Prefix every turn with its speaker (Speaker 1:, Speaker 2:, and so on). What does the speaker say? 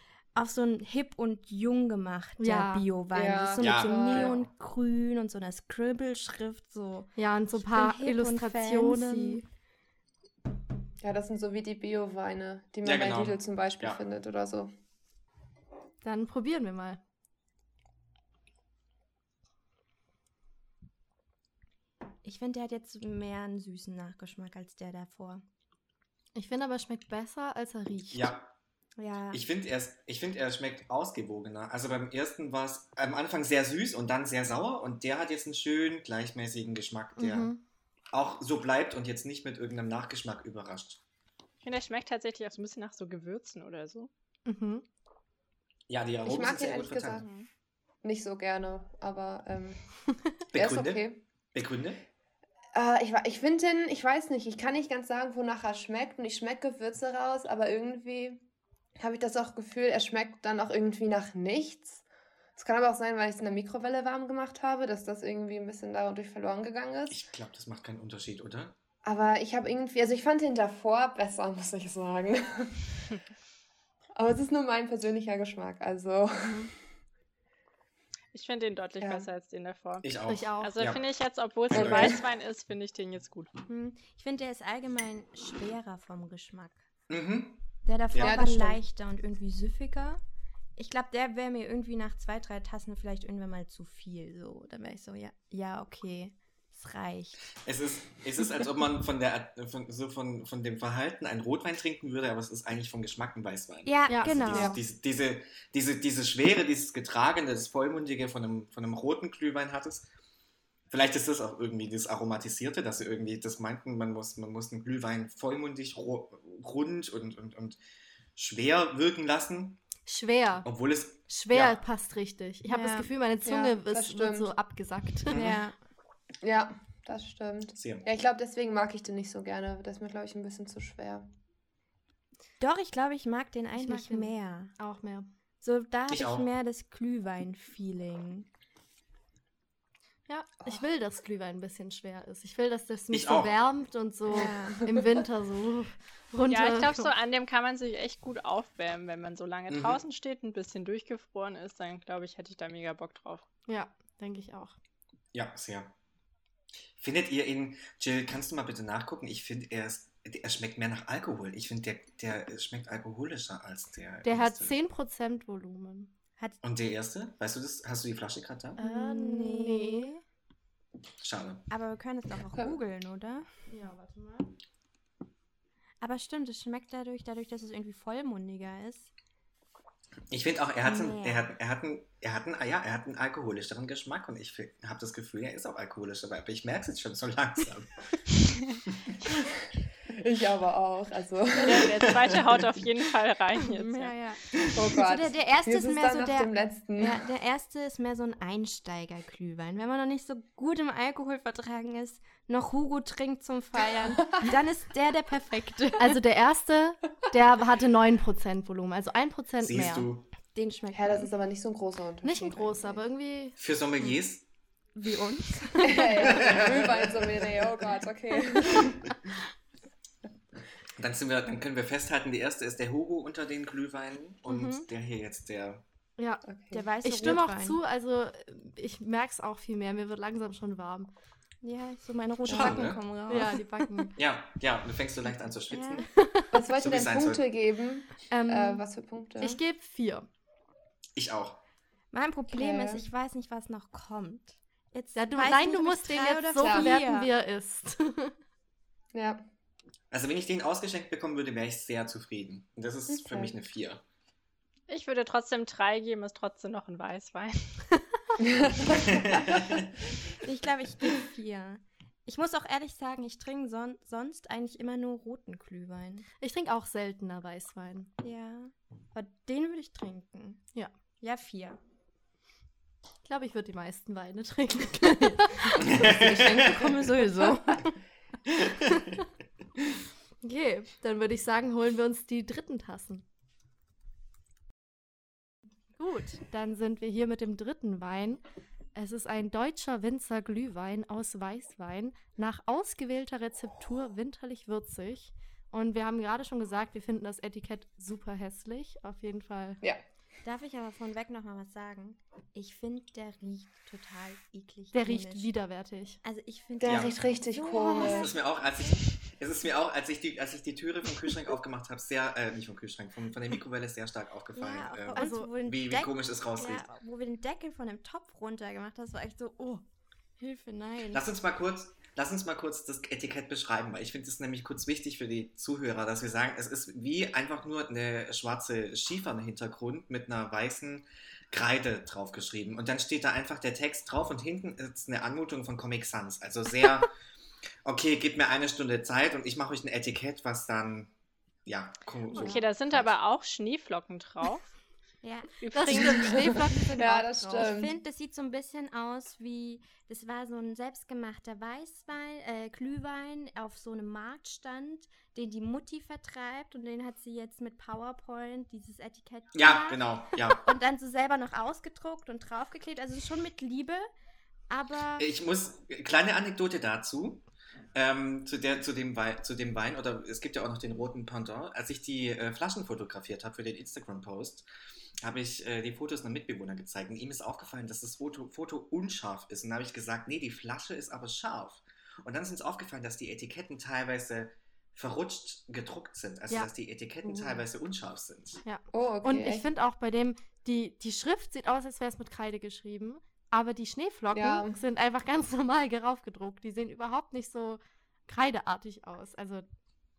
Speaker 1: auf so ein hip und jung gemacht, der
Speaker 2: Ja.
Speaker 1: Bio-Wein.
Speaker 3: Ja.
Speaker 1: Das ist so
Speaker 4: Ja.
Speaker 1: mit so
Speaker 3: Ja.
Speaker 1: Neongrün und so einer Scribble-Schrift, so.
Speaker 2: Ja, und so ein
Speaker 1: Ich
Speaker 2: paar
Speaker 1: bin hip und
Speaker 2: Illustrationen.
Speaker 1: fancy.
Speaker 3: Ja, das sind so wie die Bio-Weine, die man
Speaker 4: Ja, genau.
Speaker 3: bei Lidl zum Beispiel
Speaker 4: Ja.
Speaker 3: findet oder so.
Speaker 2: Dann probieren wir mal.
Speaker 1: Ich finde, der hat jetzt mehr einen süßen Nachgeschmack als der davor.
Speaker 2: Ich finde aber, es schmeckt besser, als er riecht.
Speaker 4: Ja,
Speaker 1: Ja,
Speaker 4: ich finde, er, ist- ich find, er schmeckt ausgewogener. Also beim ersten war es am Anfang sehr süß und dann sehr sauer. Und der hat jetzt einen schönen, gleichmäßigen Geschmack, der
Speaker 2: Mhm.
Speaker 4: auch so bleibt und jetzt nicht mit irgendeinem Nachgeschmack überrascht.
Speaker 5: Ich finde, der schmeckt tatsächlich auch so ein bisschen nach so Gewürzen oder so.
Speaker 2: Mhm.
Speaker 4: Ja, die Aromen
Speaker 3: mag
Speaker 4: sind
Speaker 3: ihn
Speaker 4: sehr gut
Speaker 3: ehrlich
Speaker 4: verteilt.
Speaker 3: Nicht so gerne, aber ähm, er ist
Speaker 4: Begründe?
Speaker 3: okay.
Speaker 4: Begründe?
Speaker 3: Äh, ich wa- ich finde den, ich weiß nicht, ich kann nicht ganz sagen, wonach er schmeckt und ich schmecke Gewürze raus, aber irgendwie habe ich das auch Gefühl, er schmeckt dann auch irgendwie nach nichts. Es kann aber auch sein, weil ich es in der Mikrowelle warm gemacht habe, dass das irgendwie ein bisschen dadurch verloren gegangen ist.
Speaker 4: Ich glaube, das macht keinen Unterschied, oder?
Speaker 3: Aber ich habe irgendwie, also ich fand den davor besser, muss ich sagen. aber es ist nur mein persönlicher Geschmack, also.
Speaker 5: Ich finde den deutlich
Speaker 3: Ja.
Speaker 5: besser als den davor.
Speaker 4: Ich auch.
Speaker 2: Ich auch.
Speaker 5: Also
Speaker 4: Ja.
Speaker 5: finde ich jetzt, obwohl es
Speaker 3: Okay.
Speaker 5: ein Weißwein ist, finde ich den jetzt gut.
Speaker 1: hm. ich finde, der ist allgemein schwerer vom Geschmack.
Speaker 4: Mhm.
Speaker 1: Der davor
Speaker 4: Ja,
Speaker 1: war
Speaker 3: das stimmt.
Speaker 1: leichter und irgendwie süffiger. Ich glaube, der wäre mir irgendwie nach zwei, drei Tassen vielleicht irgendwann mal zu viel. So, dann wäre ich so, ja, ja, okay, es reicht.
Speaker 4: Es ist, es ist, als ob man von, der, von, so von, von dem Verhalten einen Rotwein trinken würde, aber es ist eigentlich vom Geschmack ein Weißwein.
Speaker 1: Ja,
Speaker 2: Ja.
Speaker 1: genau.
Speaker 4: Diese, diese, diese, diese, diese Schwere, dieses Getragene, das Vollmundige von einem, von einem roten Glühwein hat es. Vielleicht ist das auch irgendwie das Aromatisierte, dass sie irgendwie das meinten, man muss, man muss einen Glühwein vollmundig, ro- rund und, und, und schwer wirken lassen,
Speaker 2: Schwer.
Speaker 4: obwohl es
Speaker 2: Schwer
Speaker 4: Oh. Ja.
Speaker 2: passt richtig. Ich habe
Speaker 1: Ja.
Speaker 2: das Gefühl, meine Zunge
Speaker 3: Ja, das
Speaker 2: ist, wird so
Speaker 3: stimmt.
Speaker 2: abgesackt.
Speaker 1: Ja.
Speaker 3: Ja, das stimmt.
Speaker 4: sehr.
Speaker 3: Ja, ich glaube, deswegen mag ich den nicht so gerne. Das ist mir, glaube ich, ein bisschen zu schwer.
Speaker 1: Doch, ich glaube, ich mag den
Speaker 2: mag
Speaker 1: eigentlich
Speaker 2: den.
Speaker 1: mehr.
Speaker 2: Auch mehr.
Speaker 1: So, da habe
Speaker 4: Ich
Speaker 1: ich,
Speaker 4: auch.
Speaker 1: mehr das Glühwein-Feeling.
Speaker 2: Ja, ich will, dass Glühwein ein bisschen schwer ist. Ich will, dass das mich
Speaker 4: Ich
Speaker 2: so
Speaker 4: auch.
Speaker 2: wärmt und so
Speaker 1: Ja.
Speaker 2: im Winter so runter.
Speaker 5: Ja, ich glaube, so an dem kann man sich echt gut aufwärmen, wenn man so lange
Speaker 4: Mhm.
Speaker 5: draußen steht, ein bisschen durchgefroren ist, dann glaube ich, hätte ich da mega Bock drauf.
Speaker 2: Ja, denke ich auch.
Speaker 4: Ja, sehr. Findet ihr ihn, Jill, kannst du mal bitte nachgucken? Ich finde, er, ist- er schmeckt mehr nach Alkohol. Ich finde, der, der schmeckt alkoholischer als der.
Speaker 2: Der hat
Speaker 4: erste.
Speaker 2: 10% Volumen.
Speaker 1: Hat,
Speaker 4: Und der erste? Weißt du das? Hast du die Flasche gerade da?
Speaker 2: Äh,
Speaker 1: Hm,
Speaker 2: nee.
Speaker 4: Schade.
Speaker 1: Ah, Aber wir können es doch auch
Speaker 3: Ja.
Speaker 1: googeln, oder?
Speaker 2: Ja, warte mal.
Speaker 1: Aber stimmt, es schmeckt dadurch, dadurch, dass es irgendwie vollmundiger ist.
Speaker 4: Ich finde auch, er hat, einen,
Speaker 1: Nee.
Speaker 4: er, hat, er, hat einen, er, hat einen, ah ja, er hat einen alkoholischeren Geschmack und ich habe das Gefühl, er ist auch alkoholisch, aber ich merke es jetzt schon so langsam.
Speaker 3: Ich aber auch. Also,
Speaker 5: Der, der zweite haut auf jeden Fall rein jetzt. Ja.
Speaker 1: Ja, ja.
Speaker 3: oh Gott.
Speaker 1: der- der erste
Speaker 3: Mir
Speaker 1: ist
Speaker 3: es
Speaker 1: mehr
Speaker 3: dann
Speaker 1: so
Speaker 3: nach
Speaker 1: der-
Speaker 3: dem letzten.
Speaker 1: Ja, der erste ist mehr so ein Einsteigerglühwein. Wenn man noch nicht so gut im Alkohol vertragen ist, noch Hugo trinkt zum Feiern, dann ist der der perfekte.
Speaker 2: Also der erste, der hatte 9% Volumen, also 1%
Speaker 4: Siehst
Speaker 2: mehr.
Speaker 4: du,
Speaker 1: Den schmeckt
Speaker 3: Ja, das
Speaker 1: man.
Speaker 3: ist aber nicht so ein großer Unterschied.
Speaker 2: Nicht ein großer, aber
Speaker 3: eigentlich.
Speaker 2: irgendwie
Speaker 4: für Sommeliers,
Speaker 2: wie uns.
Speaker 3: Hey, Glühweinsommelier, oh Gott, okay.
Speaker 4: dann, sind wir, dann können wir festhalten, der erste ist der Hugo unter den Glühweinen und der hier jetzt der.
Speaker 2: Ja.
Speaker 1: der
Speaker 3: okay.
Speaker 1: weiße
Speaker 2: Ich stimme auch
Speaker 1: Rotwein.
Speaker 2: zu, also ich merke es auch viel mehr. Mir wird langsam schon warm.
Speaker 1: Ja, so meine roten
Speaker 4: Schade,
Speaker 1: Backen
Speaker 4: ne?
Speaker 1: kommen raus.
Speaker 2: Ja, die Backen.
Speaker 4: Ja, ja, du fängst so leicht an zu schwitzen.
Speaker 3: Was wollt
Speaker 4: So
Speaker 3: ihr
Speaker 4: wie es
Speaker 3: denn
Speaker 4: sein soll.
Speaker 3: Punkte geben?
Speaker 2: Ähm,
Speaker 3: Äh, was für Punkte?
Speaker 2: Ich gebe vier.
Speaker 4: Ich auch.
Speaker 1: Mein Problem
Speaker 3: Okay.
Speaker 1: ist, ich weiß nicht, was noch kommt. Jetzt
Speaker 2: Ja, du,
Speaker 1: weiß ich
Speaker 2: nein,
Speaker 1: nicht,
Speaker 2: du
Speaker 1: ob
Speaker 2: musst den
Speaker 1: ich drei
Speaker 2: jetzt
Speaker 1: oder
Speaker 2: so
Speaker 1: vier-
Speaker 2: bewerten, wie er ist.
Speaker 3: ja.
Speaker 4: Also, wenn ich den ausgeschenkt bekommen würde, wäre ich sehr zufrieden. Und das ist für
Speaker 3: Okay.
Speaker 4: mich eine 4.
Speaker 5: Ich würde trotzdem drei geben, ist trotzdem noch ein Weißwein.
Speaker 1: Ich glaube, ich gebe vier. Ich muss auch ehrlich sagen, ich trinke son sonst eigentlich immer nur roten Glühwein.
Speaker 2: Ich trinke auch seltener Weißwein.
Speaker 1: Ja. Aber den würde ich trinken.
Speaker 2: Ja.
Speaker 1: Ja, vier.
Speaker 2: Ich glaube, ich würde die meisten Weine trinken.
Speaker 1: Ich komme sowieso.
Speaker 2: okay, dann würde ich sagen, holen wir uns die dritten Tassen. Gut, dann sind wir hier mit dem dritten Wein. Es ist ein deutscher Winzer Glühwein aus Weißwein, nach ausgewählter Rezeptur winterlich würzig. Und wir haben gerade schon gesagt, wir finden das Etikett super hässlich. Auf jeden Fall
Speaker 3: ja.
Speaker 1: Darf ich aber von weg nochmal was sagen? Ich finde, der riecht total eklig.
Speaker 2: Der riecht
Speaker 1: komisch.
Speaker 2: widerwärtig.
Speaker 1: Also ich finde,
Speaker 3: Der
Speaker 4: Ja.
Speaker 3: riecht richtig
Speaker 1: Ja.
Speaker 4: Es
Speaker 3: komisch.
Speaker 4: ist mir auch, als ich, es ist mir auch, als ich die, als ich die Türe vom Kühlschrank aufgemacht habe, sehr, äh, nicht vom Kühlschrank, von, von der Mikrowelle sehr stark aufgefallen.
Speaker 1: ja, auch bei
Speaker 4: ähm,
Speaker 1: uns,
Speaker 2: also
Speaker 1: wo wir den
Speaker 4: wie, wie
Speaker 1: Deck-
Speaker 4: komisch es rausriecht.
Speaker 1: ja, wo wir den Deckel von dem Topf runter gemacht haben, das war echt so, oh, Hilfe, nein.
Speaker 4: Lass uns mal kurz, lass uns mal kurz das Etikett beschreiben, weil ich finde es nämlich kurz wichtig für die Zuhörer, dass wir sagen, es ist wie einfach nur eine schwarze Schieferne Hintergrund mit einer weißen Kreide draufgeschrieben und dann steht da einfach der Text drauf und hinten ist eine Anmutung von Comic Sans, also sehr okay, gebt mir eine Stunde Zeit und ich mache euch ein Etikett, was dann ja, ko- so-
Speaker 5: Okay, da sind aber auch Schneeflocken drauf.
Speaker 1: ja,
Speaker 2: Das
Speaker 5: Übrigens,
Speaker 2: stimmt, Schneeflocken sind
Speaker 3: Ja,
Speaker 2: auch
Speaker 3: das
Speaker 2: drauf.
Speaker 3: stimmt.
Speaker 1: ich finde, das sieht so ein bisschen aus wie, das war so ein selbstgemachter Weißwein, äh, Glühwein auf so einem Marktstand, den die Mutti vertreibt und den hat sie jetzt mit PowerPoint dieses Etikett
Speaker 4: Ja,
Speaker 1: gemacht.
Speaker 4: genau, ja.
Speaker 1: und dann so selber noch ausgedruckt und draufgeklebt. Also schon mit Liebe, aber
Speaker 4: Ich muss, kleine Anekdote dazu, ähm, zu, der, zu, dem Wei- zu dem Wein, oder es gibt ja auch noch den roten Pendant. Als ich die äh, Flaschen fotografiert habe für den Instagram-Post, habe ich äh, die Fotos einem Mitbewohner gezeigt. Und ihm ist aufgefallen, dass das Foto, Foto unscharf ist. Und dann habe ich gesagt, nee, die Flasche ist aber scharf. Und dann ist uns aufgefallen, dass die Etiketten teilweise verrutscht gedruckt sind. Also,
Speaker 2: Ja.
Speaker 4: dass die Etiketten
Speaker 2: Uh.
Speaker 4: teilweise unscharf sind.
Speaker 3: Oh, okay.
Speaker 2: Und ich finde auch bei dem, die, die Schrift sieht aus, als wäre es mit Kreide geschrieben, aber die Schneeflocken
Speaker 3: Ja.
Speaker 2: sind einfach ganz normal geraufgedruckt. Die sehen überhaupt nicht so kreideartig aus. Also